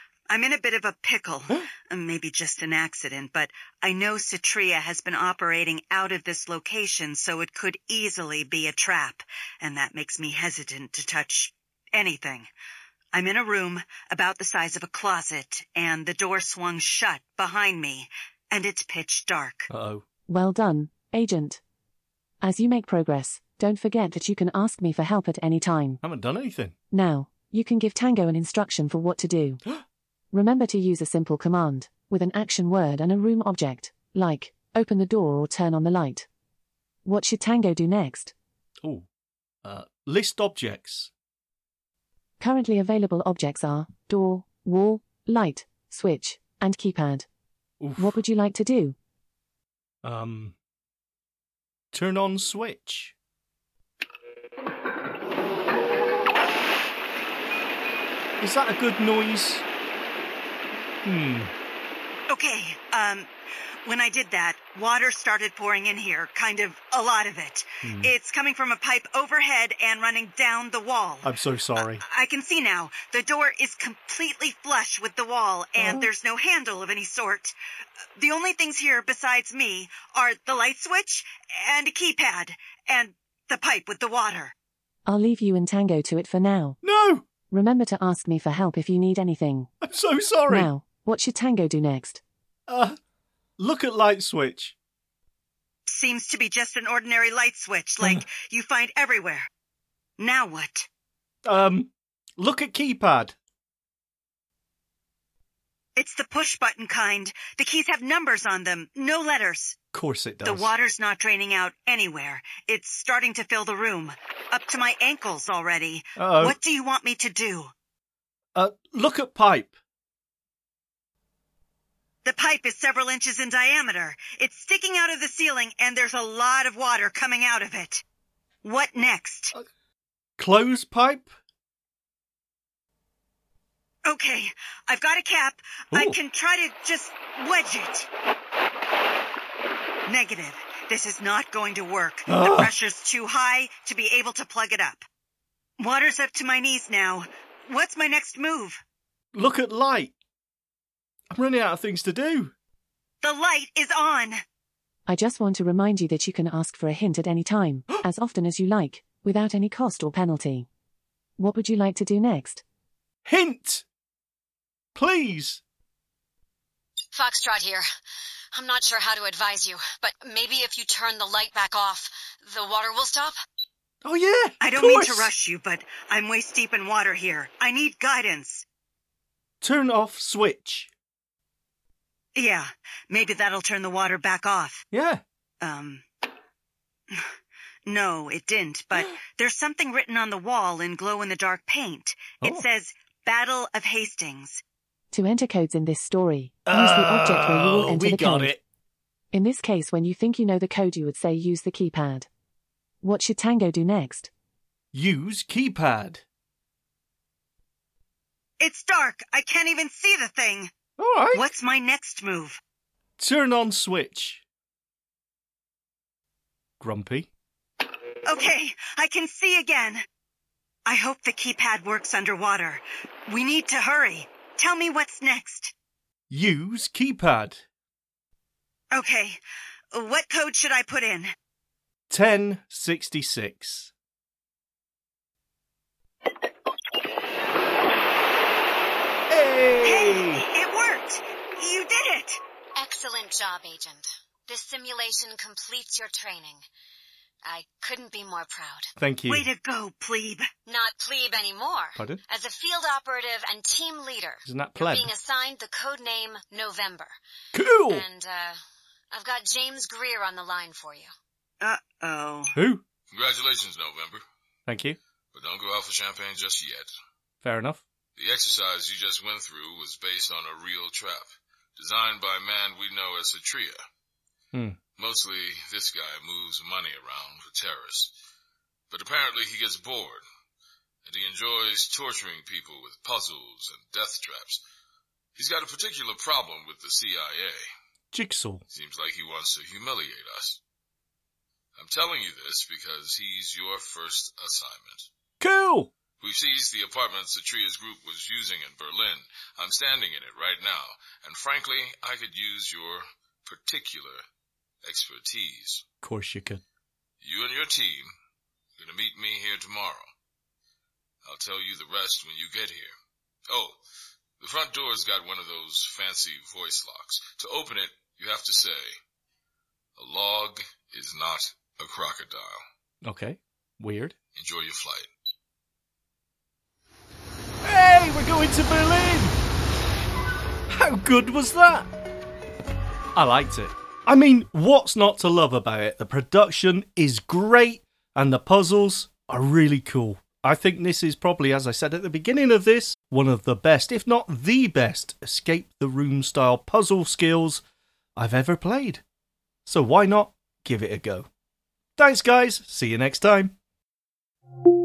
I'm in a bit of a pickle. Uh, Maybe just an accident, but I know Cetria has been operating out of this location, so it could easily be a trap, and that makes me hesitant to touch anything. I'm in a room about the size of a closet, and the door swung shut behind me, and it's pitch dark. Uh oh. Well done, agent. As you make progress, don't forget that you can ask me for help at any time. Haven't done anything. Now, you can give Tango an instruction for what to do. Remember to use a simple command, with an action word and a room object, like open the door or turn on the light. What should Tango do next? Oh. Uh, list objects. Currently available objects are door, wall, light, switch, and keypad. Oof. What would you like to do? Um. Turn on switch. Is that a good noise? Hmm. Okay, um, when I did that, water started pouring in here, kind of a lot of it. It's coming from a pipe overhead and running down the wall. I'm so sorry. I can see now. The door is completely flush with the wall, and Oh. there's no handle of any sort. The only things here besides me are the light switch and a keypad and the pipe with the water. I'll leave you and Tango to it for now. No, Remember to ask me for help if you need anything. I'm so sorry. Now, what should Tango do next? Uh, look at light switch. Seems to be just an ordinary light switch, like you find everywhere. Now what? Um, look at keypad. It's the push button kind. The keys have numbers on them, no letters. Of course it does. The water's not draining out anywhere. It's starting to fill the room, up to my ankles already. Uh-oh. What do you want me to do? Uh, look at pipe. The pipe is several inches in diameter. It's sticking out of the ceiling, and there's a lot of water coming out of it. What next? clothes pipe? Okay, I've got a cap. I Ooh. can try to just wedge it. Negative. This is not going to work. The Ugh. pressure's too high to be able to plug it up. Water's up to my knees now. What's my next move? Look at light. I'm running out of things to do. The light is on. I just want to remind you that you can ask for a hint at any time, as often as you like, without any cost or penalty. What would you like to do next? Hint! Please! Foxtrot here. I'm not sure how to advise you, but maybe if you turn the light back off, the water will stop. Oh, yeah! I of don't mean to course. rush you, but I'm waist deep in water here. I need guidance. Turn off switch. Yeah, maybe that'll turn the water back off. Yeah. Um. No, it didn't, but there's something written on the wall in glow in the dark paint. It Oh. says Battle of Hastings. To enter codes in this story, use the object where you will Oh, enter we the got code. it. In this case, when you think you know the code, you would say use the keypad. What should Tango do next? Use keypad. It's dark. I can't even see the thing. All right. What's my next move? Turn on switch. Grumpy. Okay, I can see again. I hope the keypad works underwater. We need to hurry. Tell me what's next. Use keypad. Okay, what code should I put in? 1066. Hey, Hey! it worked. You did it. Excellent job, Agent. This simulation completes your training. I couldn't be more proud. Thank you. Way to go, plebe. Not plebe anymore. Pardon? As a field operative and team leader, Isn't that you're pleb? Oh. being assigned the code name November. Cool! And, uh, I've got James Greer on the line for you. Uh-oh. Who? Congratulations, November. Thank you. But don't go out for champagne just yet. Fair enough. The exercise you just went through was based on a real trap, designed by a man we know as Satria. Hmm. Mostly, this guy moves money around for terrorists. But apparently he gets bored, and he enjoys torturing people with puzzles and death traps. He's got a particular problem with the CIA. Jigsaw. Seems like he wants to humiliate us. I'm telling you this because he's your first assignment. Cool! We seized the apartment Satria's group was using in Berlin. I'm standing in it right now, and frankly, I could use your particular expertise. Of course you could. You and your team are going to meet me here tomorrow. I'll tell you the rest when you get here. Oh, the front door's got one of those fancy voice locks. To open it, you have to say, a log is not a crocodile. Okay. Weird. Enjoy your flight. Hey, we're going to Berlin! How good was that? I liked it. I mean, what's not to love about it? The production is great and the puzzles are really cool. I think this is probably, as I said at the beginning of this, one of the best, if not the best, escape the room style puzzle skills I've ever played. So why not give it a go? Thanks, guys. See you next time.